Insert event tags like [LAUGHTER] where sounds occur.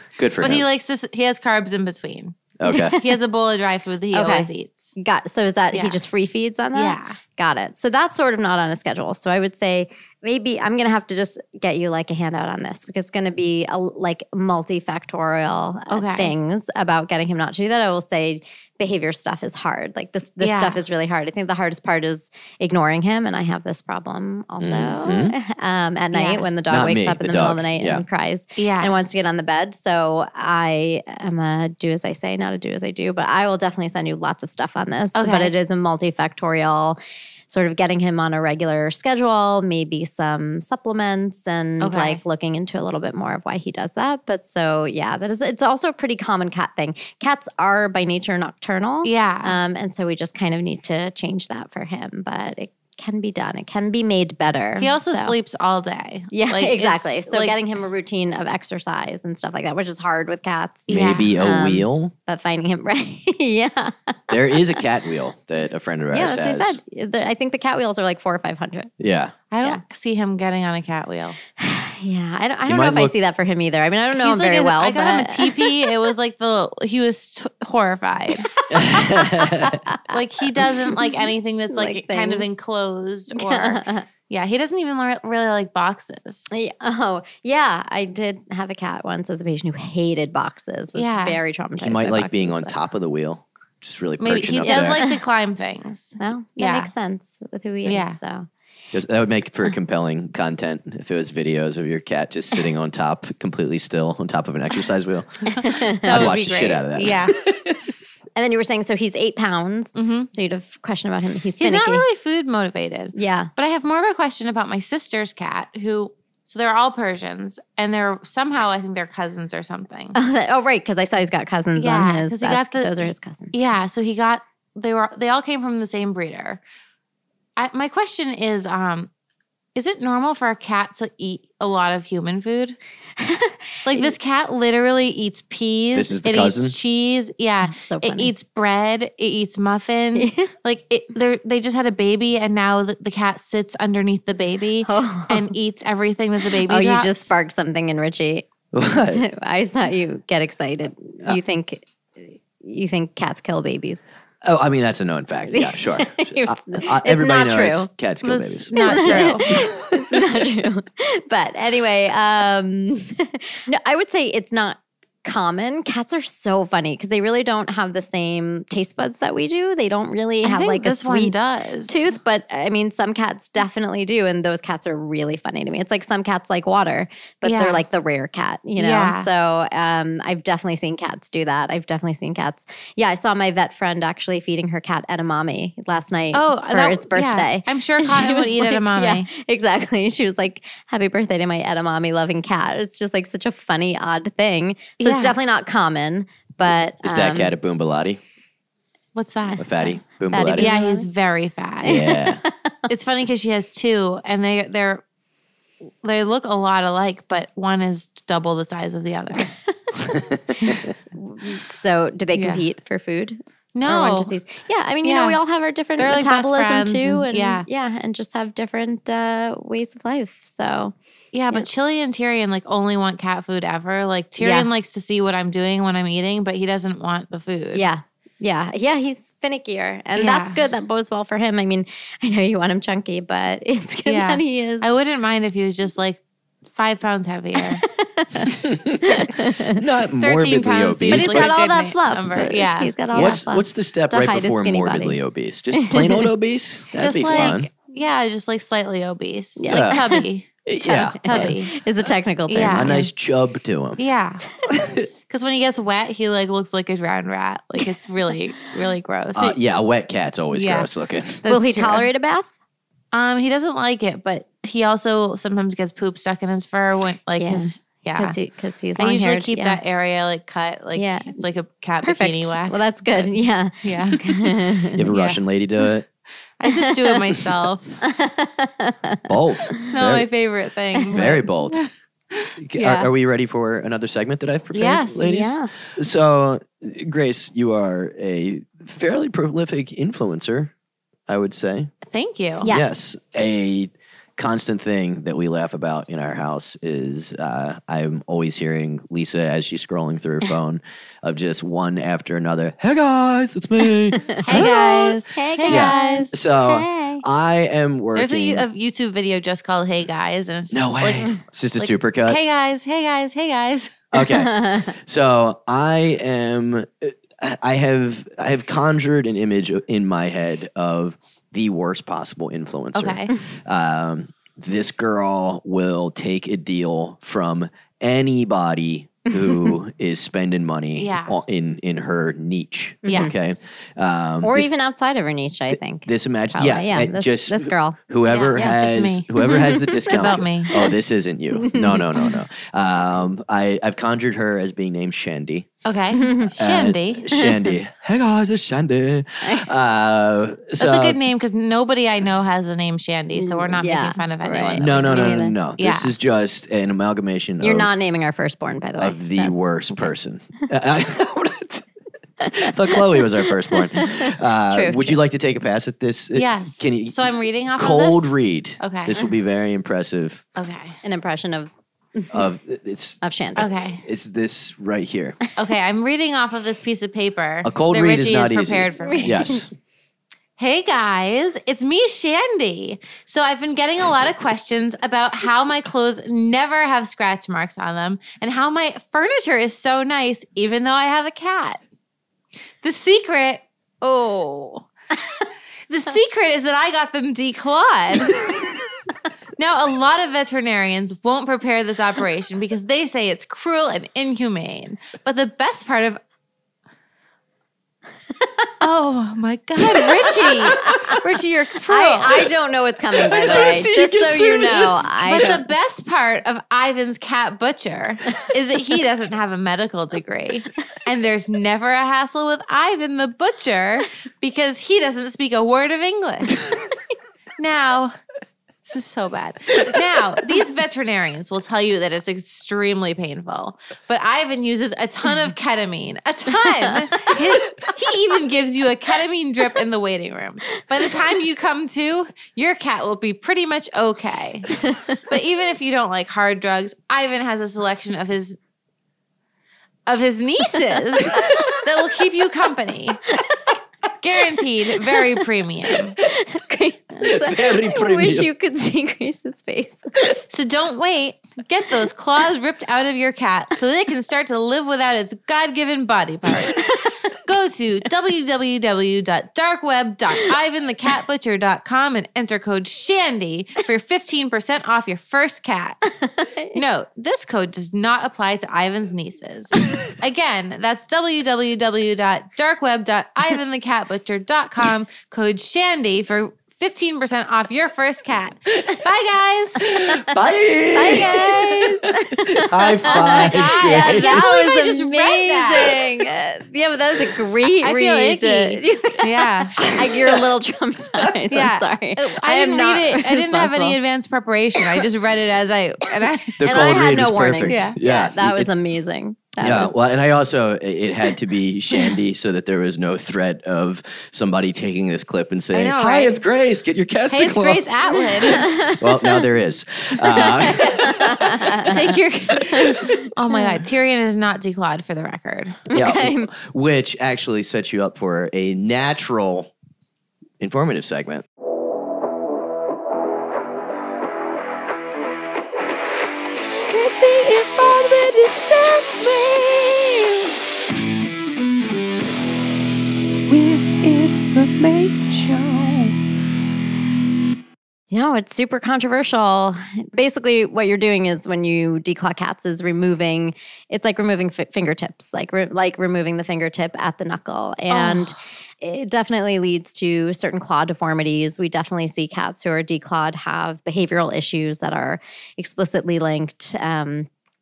Good for But him. he likes to s- he has carbs in [LAUGHS] between. okay. [LAUGHS] He has a bowl of dry food that he Okay. always eats. got so is that Yeah. he just free feeds on that? Yeah. Got it. So that's sort of not on a schedule. So I would say maybe I'm going to have to just get you like a handout on this because it's going to be a, like multifactorial uh, Okay. things about getting him not to do that. I will say behavior stuff is hard. Like this this Yeah. stuff is really hard. I think the hardest part is ignoring him and I have this problem also Mhm. [LAUGHS] um, at night Mm-hmm. Yeah. when the dog Not wakes me, up in the the, middle dog. of the night Yeah. and cries Yeah. and wants to get on the bed. So I am a do as I say, not a do as I do. But I will definitely send you lots of stuff on this. But Okay. it is a multifactorial sort of getting him on a regular schedule, maybe some supplements and Okay. like looking into a little bit more of why he does that. But so yeah, that is it's also a pretty common cat thing. Cats are by nature nocturnal. yeah. Um, and so we just kind of need to change that for him. But it can be done. It can be made better. he also So- sleeps all day. yeah, [LAUGHS] Like, it's, exactly. So like- getting him a routine of exercise and stuff like that, which is hard with cats, Yeah. Maybe a Um, wheel. but finding him [LAUGHS] right. yeah. There is a cat wheel that a friend of ours Yeah, has. that's what you said. The- I think the cat wheels are like four or 500. Yeah. I don't see him getting on a cat wheel. Yeah. I don't, I You don't know might if I look- see that for him either. I mean, I don't know him He's like very a- well. I got but- him [LAUGHS] a TP. It was like the he was t- [LAUGHS] horrified. [LAUGHS] like he doesn't like anything that's like, Like kind of things. [LAUGHS] enclosed or yeah he doesn't even le- really like boxes [LAUGHS] Yeah. Oh, yeah. I did have a cat once as a patient who hated boxes, was Yeah. very traumatized. he might by like being on boxes, but- top of the wheel, just really maybe perching he up does there. [LAUGHS] like to climb things Well, that Yeah. makes sense with who he is. Yeah. So, Just- that would make for compelling content if it was videos of your cat just sitting on top, completely still, on top of an exercise wheel. [LAUGHS] [LAUGHS] and I'd would watch be the shit great. out of that. [LAUGHS] yeah then you were saying, so he's eight pounds. hmm So you'd have a question about him. He's he's finicky. not really food motivated Yeah. but i have more of a question about my sister's cat who so they're all persians and they're somehow i think they're cousins or something Oh, that- [LAUGHS] oh, right, because I saw he's got cousins on Yeah, his. 'cause he that's- got the- those are his cousins. yeah so he got they were they all came from the same breeder I, my question is um is it normal for a cat to eat a lot of [LAUGHS] human food like this cat literally eats peas This is the it cousin? eats cheese yeah That's so it funny. eats bread it eats muffins [LAUGHS] like it, they're, they just had a baby and now the, the cat sits underneath the baby oh, and eats everything that the baby oh you drops. just sparked something in [LAUGHS] Richie. [LAUGHS] What? I saw you get excited. Uh. You think you think cats kill babies? Oh, I mean that's a known fact. Yeah, [LAUGHS] sure. I- It's- I- everybody not knows true. cats kill That's babies. not true it's not [LAUGHS] true. [LAUGHS] But anyway, um, [LAUGHS] no, I would say it's not common. Cats are so funny because they really don't have the same taste buds that we do. They don't really I have think like this a sweet one does tooth, but I mean, some cats definitely do, and those cats are really funny to me. It's like some cats like water, but Yeah. they're like the rare cat, you know. Yeah. So um, I've definitely seen cats do that. I've definitely seen cats. Yeah, I saw my vet friend actually feeding her cat edamame last night oh for that- its yeah. birthday. [LAUGHS] i'm sure And she cotton would was eat like- it a mommy yeah, exactly. [LAUGHS] She was like, "Happy birthday to my edamame loving cat." It's just like such a funny, odd thing. So Yeah. it's definitely not common, but Is that um, cat a boombalati? what's that A fatty [LAUGHS] Fatty boombalati? yeah Really? he's very [LAUGHS] fat Yeah. [LAUGHS] it's funny because she has two and they they're they look a lot alike but one is double the size of the other um, So, do they Yeah. compete for food? Or one no just eats- yeah. Oh, I mean, you Yeah. know, we all have our different They're like best metabolism friends too, and- and yeah. yeah, and just have different uh, ways of life. So yeah but chili and tyrion like only want cat food ever like tyrion Yeah. likes to see what i'm doing when i'm eating but he doesn't want the food yeah. Yeah, yeah, he's finickier, and that's Yeah. good. That bodes well for him. I mean, I know you want him chunky, but [LAUGHS] it's good Yeah. that he is. [LAUGHS] i wouldn't mind if he was just like five pounds heavier not 13 morbidly pounds obese. but he's but usually got a all good that na- fluff. number. Yeah. he's got all that what's fluff. what's the step To hide right his before skinny morbidly body. [LAUGHS] obese? Just plain old obese? That'd just be like fun. yeah just like slightly obese Yeah. like tubby yeah. Tubby. is a technical term. A Yeah. nice chub to him. Yeah. Because when he gets wet, he like looks like a drowned rat. Like it's really, really gross. Uh, yeah, a wet cat's always Yeah. gross looking. [LAUGHS] Will That's he true. tolerate a bath? Um, he doesn't like it, but he also sometimes gets poop stuck in his fur when like Yeah. his yeah. Because he's I usually long-haired, keep yeah. that area like cut, like Yeah. it's like a cat perfect. bikini wax. Well, that's good. Yeah. [LAUGHS] [LAUGHS] yeah. You have a Yeah. Russian lady do [LAUGHS] it. I just do it myself. [LAUGHS] Bolt. It's Very- not my favorite thing. but- Very [LAUGHS] bold. Yeah. Are, are we ready for another segment that I've prepared, Yes, [LAUGHS] ladies? yeah. So, Grace, you are a fairly prolific influencer, I would say. Thank you. Yeah. yes Yes. a constant thing that we laugh about in our house is uh, I'm always hearing Lisa as she's scrolling through her [LAUGHS] phone of just one after another. Hey guys, it's [LAUGHS] me. Hey guys. Hey Hey Yeah. guys. so Hey. I am working. There's a, Yo- a YouTube video just called "Hey Guys," and it's no just way. Like, it's just a like, supercut. hey guys, hey guys, [LAUGHS] hey guys. [LAUGHS] Okay. So I am. I have I have conjured an image in my head of the worst possible influencer. Okay, um, this girl will take a deal from [LAUGHS] anybody who is spending money Yeah. o- in in her niche. Yes. Okay, um, [LAUGHS] or this, even outside of her niche, I think. this imagine. Oh, Yes, Probably. yeah. and This, just this girl. whoever Yeah, it's has me. [LAUGHS] whoever has the it's about discount. me. Oh, this isn't you. No, no, no, no. [LAUGHS] Um, I I've conjured her as being named Shandy. [LAUGHS] Okay, Shandy. Uh, [LAUGHS] Shandy. hey guys, it's Shandy. Uh, so, That's a good name because nobody I know has the name Shandy, so we're not Yeah, making fun of right. anyone. that No, we no, Me no, no, no, neither. no. This Yeah. is just an amalgamation. You're of, not naming our firstborn, by the way. of the That's- worst [LAUGHS] person. [LAUGHS] I thought Chloe was our [LAUGHS] firstborn. Uh, True, would you like to take a pass at this? Uh, Yes. Can you so I'm reading off cold of this. read? Okay. This will be very impressive. okay. An impression of Of it's of Shanda. Okay. it's this right here. Okay. I'm reading off of this piece of paper. A cold that read Richie is not prepared easy. for me. [LAUGHS] Yes. Hey guys, it's me, Shandy. So I've been getting a lot of questions about how my clothes never have scratch marks on them and how my furniture is so nice, even though I have a cat. The secret, oh, the secret is that I got them declawed. now, a lot of veterinarians won't prepare this operation because they say it's cruel and inhumane. But the best part of Oh my God, Richie. Richie, you're cruel. I, I don't know [LAUGHS] what's coming, by the just wanna way. see you Just get so through you know, this. I [LAUGHS] [LAUGHS] but don't- the best part of Ivan's cat butcher is that he doesn't have a medical degree. And there's never a hassle with Ivan the butcher because he doesn't speak a word [LAUGHS] of English. now, this is so bad. Now, these veterinarians will tell you that it's extremely painful, but Ivan uses a ton of ketamine. A ton. he even gives you a ketamine drip in the waiting room. By the time you come to, your cat will be pretty much okay. But even if you don't like hard drugs, Ivan has a selection of his of his nieces that will keep you company. Guaranteed, very premium. Grace, Very I wish premium. you [LAUGHS] could see Grace's face. So don't wait. Get those claws ripped out of your cat so that it can start to live without its God given body parts. Go to www.darkweb.ivanthecatbutcher.com and enter code SHANDY for 15% off your first cat. Note, this code does not apply to Ivan's nieces. Again, that's www.darkweb.ivanthecatbutcher.com, code SHANDY for 15% off your first cat. Bye, guys. [LAUGHS] Bye. Bye [LAUGHS] Guys, High five. [LAUGHS] God, Grace. yeah. that believe I was just read amazing. yeah, but that was [LAUGHS] a great I feel read. [LAUGHS] icky. [LAUGHS] yeah. I, you're a little traumatized. Yeah. I'm sorry. I, didn't am read it. not I didn't have any responsible. advanced preparation. I just read it as I and [LAUGHS] I The and cold I had read no is warning. perfect. Yeah. that It- was amazing. That yeah, was- well, and I also it- it had to be Shandy so that there was no threat of somebody taking this clip and saying, know, "Hi, right? it's Grace. Get your cast." Hey, it's Grace [LAUGHS] Atwood. [LAUGHS] Well, now there is. [LAUGHS] Uh, [LAUGHS] Take your Oh my god, Tyrion is not declawed for the record. [LAUGHS] yeah, [LAUGHS] Okay. which actually sets you up for a natural, informative segment. with information. You know, it's super controversial. Basically, what you're doing is when you declaw cats is removing. It's like removing fi- fingertips, like re- like removing the fingertip at the knuckle, and it definitely leads to certain claw deformities. We definitely see cats who are declawed have behavioral issues that are explicitly linked. Um,